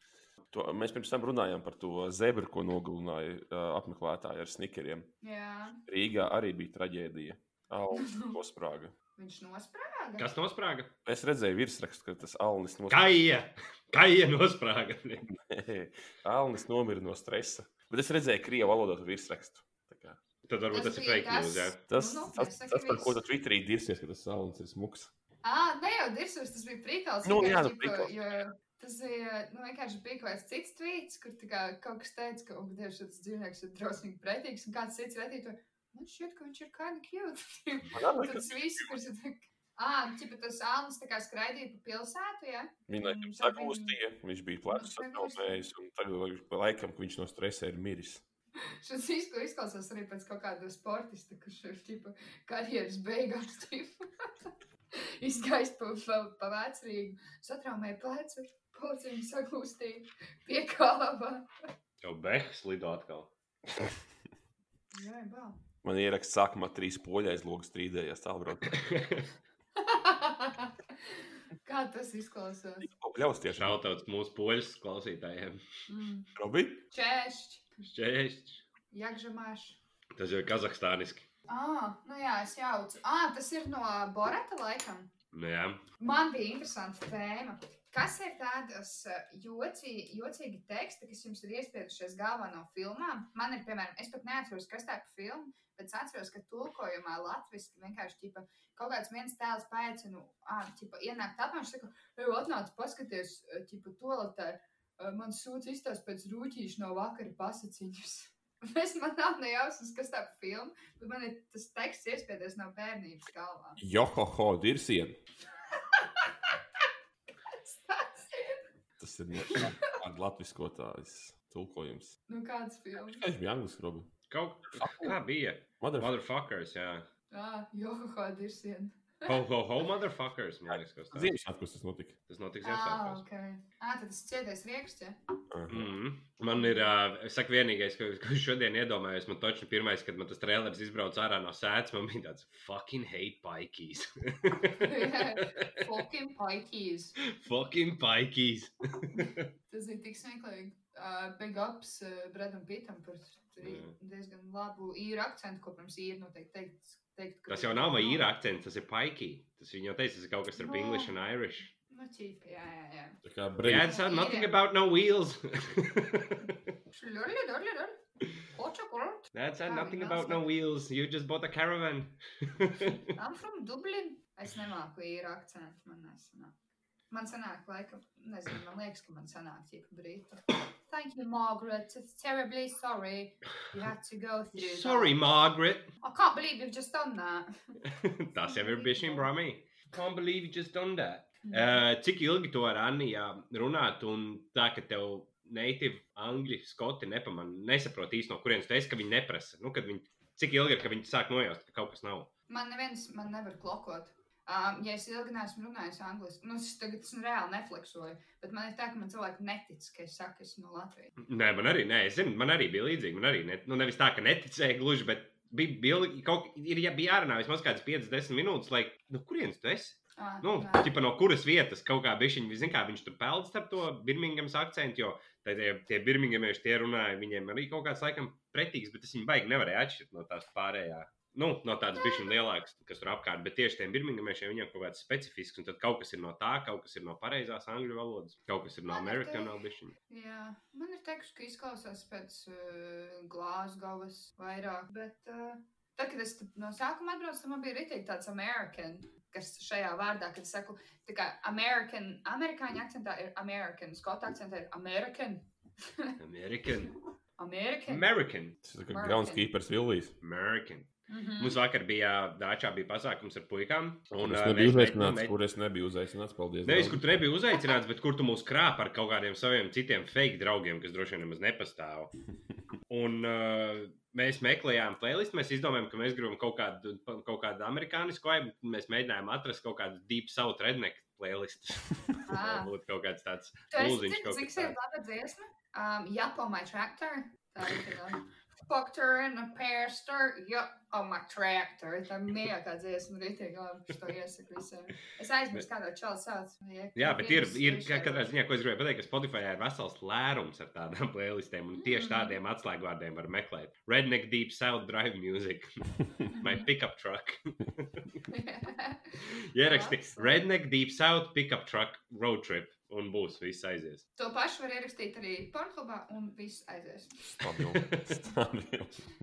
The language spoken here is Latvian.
To, mēs pirms tam runājām par to zebru, ko nogalināja uh, apmeklētāji ar snikeriem. Jā, Rīgā arī bija traģēdija. Alnis nosprāga. viņš nosprāga. Oh. Kas nosprāga? Es redzēju virsrakstu, ka tas Alnis nosprāga. Kaija! Kaija nosprāga! Alnis nomira no stresa. Bet es redzēju krievu valodā to virsrakstu. Tā kā Tad varbūt tas, tas Tas ir bija fake news. tas- Jā. Tas, Nu, nu, nu, tas, nesaka tas par ko viss. tu Twitterī dirsies, ka tas salons ir smuks. Ah, ne jau Dirsovs, tas bija prikals. Nu, vienkārši, jā, nu, tipo, prikals. Jo, tas bija nu, vienkārši bija kaut kāds cits tvīts, kur tā kā, kaut kas teica, ka, oh, Dievs, šis dzīvnieks ir drausmīgi pretīgs, un kāds cits redzīja to. Man šķiet, ka viņš ir kind of cute. Un Tas viss, kurš ir. tā- Ah, tipā tas Alnis tā kā skraidīja pa pilsētu, jā? Viņa Mm, laikam tad Mm, sagūstīja, viņš bija Viņš plecus sagūstīja. apdraudējis, un tagad lai- laikam, ka viņš no stresa ir miris. Šis izko- izklausās arī pēc kaut kāda sportista, kurš ir tipa, karjeras beigās. tipa. Izgājis pa, pa, pa vecrīgu, satraumēja plecu, pociņu sagūstīja, piekāva. Jau Behs lido atkal. Jā, bā. Man ieraksts sākumā trīs poļais logs strīdējās tālbrauc. Kā tas izklausās? Ko Bļaus Tieši tieši nav. autors mūsu poļus klausītājiem. Mm. Robi? Čēšķi, Šķēšķi. jāgžamāši. Tas jau ir kazahstāniski. Ah, nu jā, es jaucu. Ah, tas ir no Borata laikam. Nu, jā. Man bija interesanta tēma. Kas ir tādas jocīgi, jocīgi teksti, kas jums ir iespiedušies galvā no filmām? Man ir, piemēram, es pat neatceros, kas tā ir par filmu, bet es atceros, ka tulkojumā latviešu vienkārši ķipa, kaut kāds viens tēls paaicina, ah, ķipa, ienāk tāpā, viņš saka, ej, atnāc, paskaties, eh, ķipa, toaletē, eh, man sūta iztās pēc rūtīšu no vakara pasaciņas. Es man nav ne jausmas, kas tā par filmu, bet man ir tas teksts iespēdies no bērnības galvā. Johoho, dirsien. Tas ir no kāda latviskotājs tulkojums. Nu, kāds filmas? Viņš bija angliski, Robi. Kaut kā bija. Motherf- Motherfuckers, jā. Jā, johoho, dirsiena. Ho, ho, ho, motherfuckers, man liekas, kas tas ir. Ziemassvētkos tas notika. Tas notiks Ah, Ziemassvētkos. ok. Ah, tad tas cietais rieksts, ja? Aha. Mm. Man ir, ā, es saku, vienīgais, ko, ko es šodien iedomājos, man točni pirmais, kad man tas trailers izbrauca ārā no sēdes, man bija tāds fucking hate paikīs. Fucking paikīs. fucking paikīs. Tas bija tik smieklīgi. Uh, big ups uh, Bredam Pitam par tri- Jā. diezgan labu īru akcentu, ko pirms īru noteikti teikt. teikt ka Tas viņš jau nav vai nav. īra akcents, tas ir paikī. Tas viņa jau teica, tas ir kaut kas starp No. English un Irish. Nu, ķīpa, jā, jā, jā. Tā kā Yeah, brīdī. it's nothing about no wheels. Šļurļi, ļurļi, ļurļi. Koča, kurort. That's Kā nothing viņa about no nosaka? wheels. You just bought a caravan. I'm from Dublin. Es nemāku īru akcentu, man nesanāk. Man sanāk, laikam, nezinu, man liekas, ka man sanāk ķīpa brītu. Thank you, Margaret. It's terribly sorry. You had to go through that. Sorry, Margaret. I can't believe you've just done that. Tas jau ir bijis šim brāmī. Can't believe you just done that. Mm. Uh, cik ilgi to ar Anniju uh, runāt, un tā, ka tev neitīvi angļu skoti nepamanā, nesaprot īsti no kurienes tas ir, ka viņi neprasa. Nu, kad viņi, cik ilgi ir, ka viņi sāk nojaust, ka kaut kas nav. Man neviens man nevar blokot. Um, ja es ilgi neesmu runājis angliski, nu, es tagad es nu reāli nefleksoju, bet man ir tā, ka man cilvēki netic, ka es saku, esmu no Latvijas. Nē, man arī, nē, es zinu, man arī bija līdzīgi. Man arī, ne, nu, nevis tā, ka neticēja gluži, bet bija, bija, ilgi- kaut, ir, ja bija jārunā vismaz kāds 5-10 minūtes, lai, nu, kurienes tu esi? Ah, Nu, jā. ķipa, no kuras vietas kaut kā bišķiņ, zin kā viņš tur peld starp to Birmingemas akcentu, jo Tad tie, tie birmingamieši tie runāja, viņiem arī kaut kāds laikam pretīgs, bet es viņu baigi nevarēju atšķirt no tās pārējā. Nu, no tādas bijušas lielākas, kas tur apkārt, bet tieši tiem birmingamiešiem viņiem kaut kāds specifisks, un tad kaut kas ir no tā, kaut kas ir no pareizās angļu valodas, kaut kas ir no Man ir tā- amerikāņu valodas. Jā, man ir teikts, ka izklausās pēc uh, Glāzgovas vairāk, bet uh, tad, kad es tu- no sākuma atbraucu, tad man bija rītīgi tāds American, kas šajā vārdā, kad es saku, tā kā American, amerikāņu akcentā ir American, skotu akcentā ir American, American. American. American. Tas ir kā groundskeepers Villijs. American. Mhm. Mums vakar bija dāčā bija pasākums ar puikām. Un es ā, nebiju meit- uzaicināts, meit- kur es nebiju uzaicināts. Paldies. Nevis, kur draugi. tu nebija uzaicināts, bet kur tu mūs krāp ar kaut kādiem saviem citiem fake draugiem, kas droši vien nemaz nepastāv. Un uh, mēs meklējām playlistu, mēs izdomājām, ka mēs gribam kaut kādu, kaut kādu amerikānisku, vai mēs mēģinājām atrast kaut kādu deep south redneck playlistu. Ah. Varbūt kaut kāds tāds Tu esi, lūziņš cik, kaut cik kas sev tāds. laba dziesma? Um, yup, on my tractor. Tā ir tā. Faktor and a pastor, yup, on my tractor. Tā mīļākā dziesma, rītīgi labi, es to iesaku visiem. Es aizmirsu, kādā čela sauc. Ja- Jā, bet ir, vienas ir svešā- ka- katrā ziņā, ko es gribēju pateikt, ka Spotify ir vesels lērums ar tādām playlistēm, un tieši Mm. tādiem atslēgvārdiem var meklēt. Redneck, Deep South Drive Music, My Pickup Truck. Ieraksti Labs. Redneck, Deep South Pickup Truck Road Trip, un būs viss aizies. to pašu var ierakstīt arī pornogrāfijā, un viss aizies. Stabils. Stabils.